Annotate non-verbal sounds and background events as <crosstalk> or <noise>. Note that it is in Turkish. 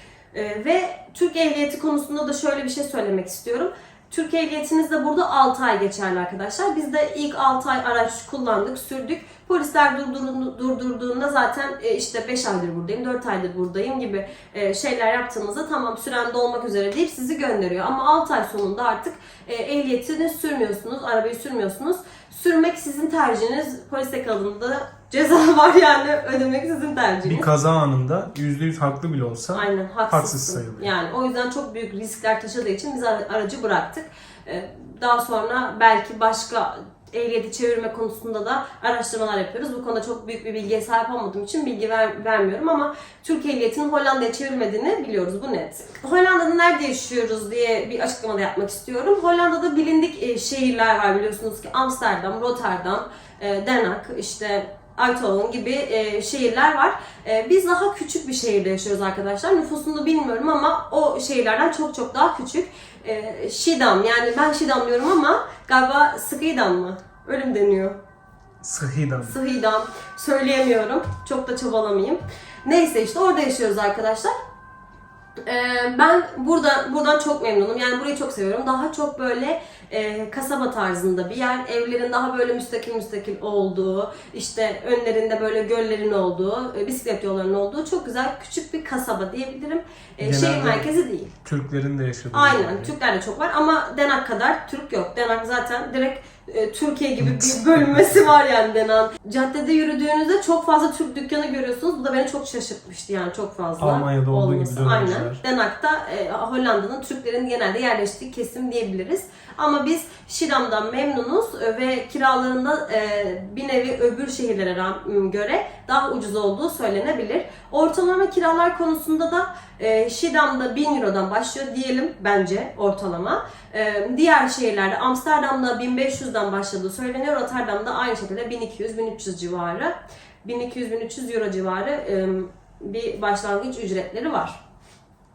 E, ve Türk ehliyeti konusunda da şöyle bir şey söylemek istiyorum. Türk ehliyetiniz de burada 6 ay geçerli arkadaşlar. Biz de ilk 6 ay araç kullandık, sürdük. Polisler durdurduğunda, zaten e, işte 5 aydır buradayım, 4 aydır buradayım gibi e, şeyler yaptığınızda tamam süren dolmak üzere deyip sizi gönderiyor. Ama 6 ay sonunda artık e, ehliyetini sürmüyorsunuz, arabayı sürmüyorsunuz. Sürmek sizin tercihiniz. Polis yakaladığında ceza <laughs> var yani ödemek sizin tercihiniz. Bir kaza anında %100 haklı bile olsa Aynen haksızsın. haksız sayılıyor. Yani o yüzden çok büyük riskler taşıdığı için biz ara- aracı bıraktık. Ee, Daha sonra belki başka ehliyeti çevirme konusunda da araştırmalar yapıyoruz. Bu konuda çok büyük bir bilgiye sahip olmadığım için bilgi ver- vermiyorum ama Türk ehliyetinin Hollanda'ya çevrilmediğini biliyoruz. Bu net. Hollanda'da nerede yaşıyoruz diye bir açıklama da yapmak istiyorum. Hollanda'da bilindik e, şehirler var biliyorsunuz ki Amsterdam, Rotterdam, e, Den Haag, işte Aytoğan gibi e, şehirler var. E, biz daha küçük bir şehirde yaşıyoruz arkadaşlar. Nüfusunu bilmiyorum ama o şehirlerden çok çok daha küçük. E, Şidam yani ben Şidam diyorum ama galiba Sıkıydam mı? Öyle mi deniyor? Sıhhidan. Sıhhi'dan söyleyemiyorum. Çok da çabalamayayım. Neyse işte orada yaşıyoruz arkadaşlar. Ee, ben burada buradan çok memnunum. Yani burayı çok seviyorum. Daha çok böyle e, kasaba tarzında bir yer. Evlerin daha böyle müstakil müstakil olduğu, işte önlerinde böyle göllerin olduğu, e, bisiklet yollarının olduğu çok güzel küçük bir kasaba diyebilirim. E, Genelde- şehir merkezi değil. Türklerin de yaşadığı. Aynen. Türkler de çok var ama Denak kadar Türk yok. Denak zaten direkt e, Türkiye gibi bir bölünmesi var yani Denak. Caddede yürüdüğünüzde çok fazla Türk dükkanı görüyorsunuz. Bu da beni çok şaşırtmıştı yani çok fazla. Almanya'da olduğu gibi olması. dönerciler. Aynen. Denak'ta e, Hollanda'nın Türklerin genelde yerleştiği kesim diyebiliriz. Ama biz Şiram'dan memnunuz ve kiralarında e, bir nevi öbür şehirlere göre daha ucuz olduğu söylenebilir. Ortalama kiralar konusunda da e, Şidam'da 1000 Euro'dan başlıyor diyelim bence ortalama. Diğer şehirlerde Amsterdam'da 1500'den başladığı söyleniyor. Rotterdam'da aynı şekilde 1200-1300 civarı. 1200-1300 Euro civarı e, bir başlangıç ücretleri var.